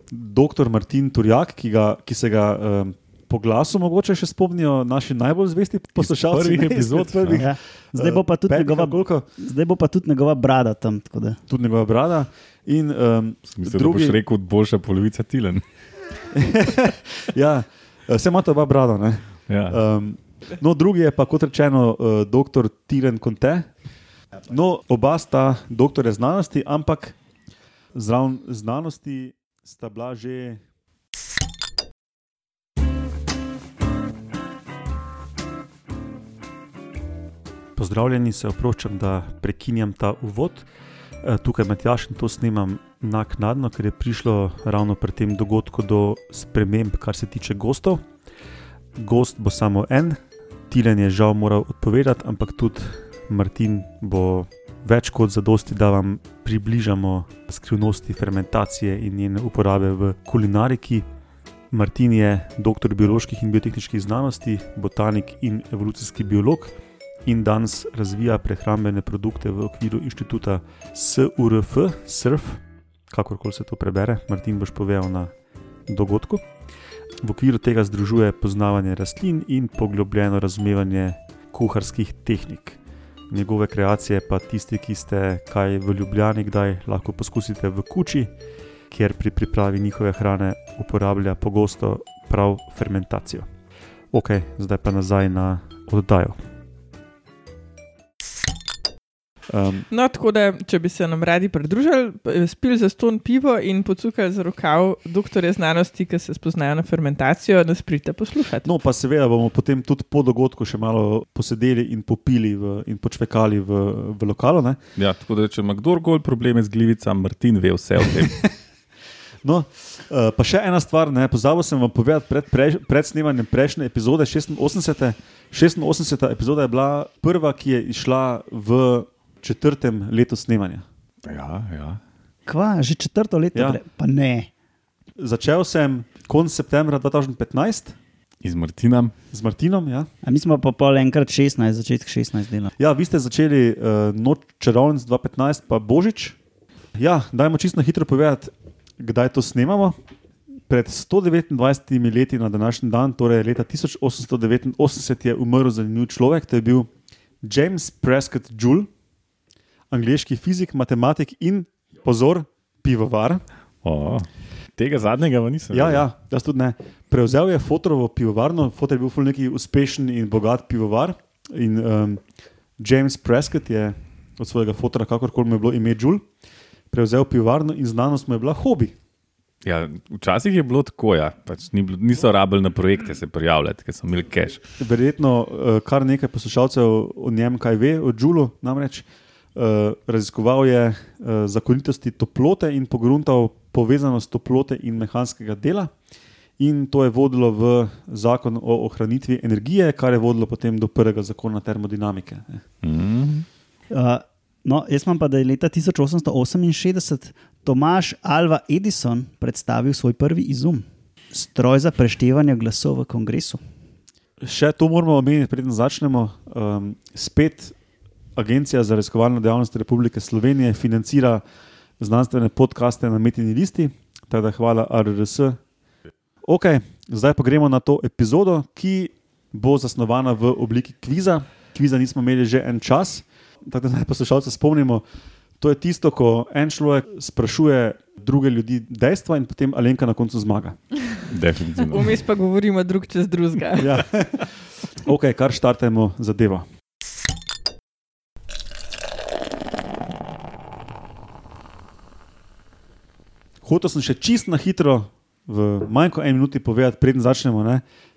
doktor Martin Turjak, ki, ga, ki se ga um, po glasu mogoče še spomnijo naši najbolj zvesti poslušalci. prvih ne, izpred epizod, prvih, Ja. Zdaj, bo pa tudi petih njegova, ali koliko, zdaj bo pa tudi njegova brada tam. tako da. tudi njegova brada. In, um, Mislim, Drugi... da boš rekel, boljša polovica tilen. ja, vse imate oba brada. Ne? Ja. Um, no, drugi je pa, kot rečeno, uh, doktor Tiren Conte. No, oba sta doktorja znanosti, ampak zraven znanosti sta bila že. Pozdravljeni, se oproščam, da prekinjam ta uvod. Eh, Tukaj med Jašem to snemam naknadno, ker je prišlo ravno pri tem dogodku do sprememb, kar se tiče gostov gost bo samo en, Tilen je žal moral odpovedati, ampak tudi Martin bo več kot zadosti, da vam približamo skrivnosti fermentacije in njene uporabe v kulinariki. Martin je doktor bioloških in biotehničnih znanosti, botanik in evolucijski biolog in danes razvija prehrambene produkte v okviru inštituta SURF, SURF, kakorkoli se to prebere, Martin boš povedal na dogodku. V okviru tega združuje poznavanje rastlin in poglobljeno razumevanje kuharskih tehnik. Njegove kreacije pa tisti, ki ste kaj v Ljubljani, kdaj lahko poskusite v kuči, kjer pri pripravi njihove hrane uporablja pogosto prav fermentacijo. Ok, zdaj pa nazaj na oddajo. Um, No, tako da, če bi se nam radi pridružili, eh, spili za ston pivo in pocukali za rokav doktorje znanosti, ki se spoznajo na fermentacijo, nas pridite poslušati. no, pa seveda bomo potem tudi po dogodku še malo posedeli in popili v, in počvekali v, v lokalu. Ne? Ja, tako da, če ima kdorkoli probleme z glivicami, Martin ve vse o tem. No, eh, pa še ena stvar, ne, pozabil sem vam povedati pred, prej, pred snemanjem prejšnje epizode 86. 86. epizoda je bila prva, ki je išla v četrtem letu snemanja. Ja, ja. Kva, že četrto leto, Ja. ja. pa ne. Začel sem konec septembra 2015 Iz Martina. z Martinom. Ja, A mi smo pa pol enkrat 16, začetek 16 dela. ja vi ste začeli uh, noč čarovnic 2015, pa Božič. Ja, dajmo čisto na hitro povedati, kdaj to snemamo. Pred 129 leti na današnji dan, torej leta 1889, je umrl zanimiv človek, to je bil James Prescott Joule, angliški fizik, matematik in, pozor, pivovar. O, tega zadnjega pa nisem. Ja, vedel. ja, jaz tudi ne. Prevzel je Fotrovo pivovarno, Fotor je bil ful neki uspešen in bogat pivovar. In um, James Prescott je od svojega fotora, kakorkoli mu je bilo ime Jul, prevzel pivovarno in znanost mu je bila hobi. Ja, včasih je bilo tako, ja. pač ni bilo, niso rabili na projekte se prijavljati, ker so imeli cache. Verjetno eh, kar nekaj poslušalcev o njem kaj ve, o Julu namreč. eh, Raziskoval je eh, zakonitosti toplote in pogruntal povezanost toplote in mehanskega dela, in to je vodilo v zakon o ohranitvi energije, kar je vodilo potem do prvega zakona termodinamike. ne. Mm. Uh, no, jaz imam pa, da je leta 1868 Tomaš Alva Edison predstavil svoj prvi izum, stroj za preštevanje glasov v kongresu. Še to moramo omeniti, preden začnemo. Um, spet Agencija za raziskovalno dejavnost Republike Slovenije financira znanstvene podkaste na Metini listi, tako da hvala RRS. Ok, zdaj pa gremo na to epizodo, ki bo zasnovana v obliki kviza. Kviza nismo imeli že en čas, tako da naj poslušalce spomnimo. To je tisto, ko en človek sprašuje druge ljudi dejstva, in potem Alenka na koncu zmaga. Definitivno. Vmes pa govorimo drug čez drugega. Ja. ok, kar štartajmo zadevo. Hotel sem še čist na hitro, v manj kot eni minuti povedati, preden začnemo. Ne?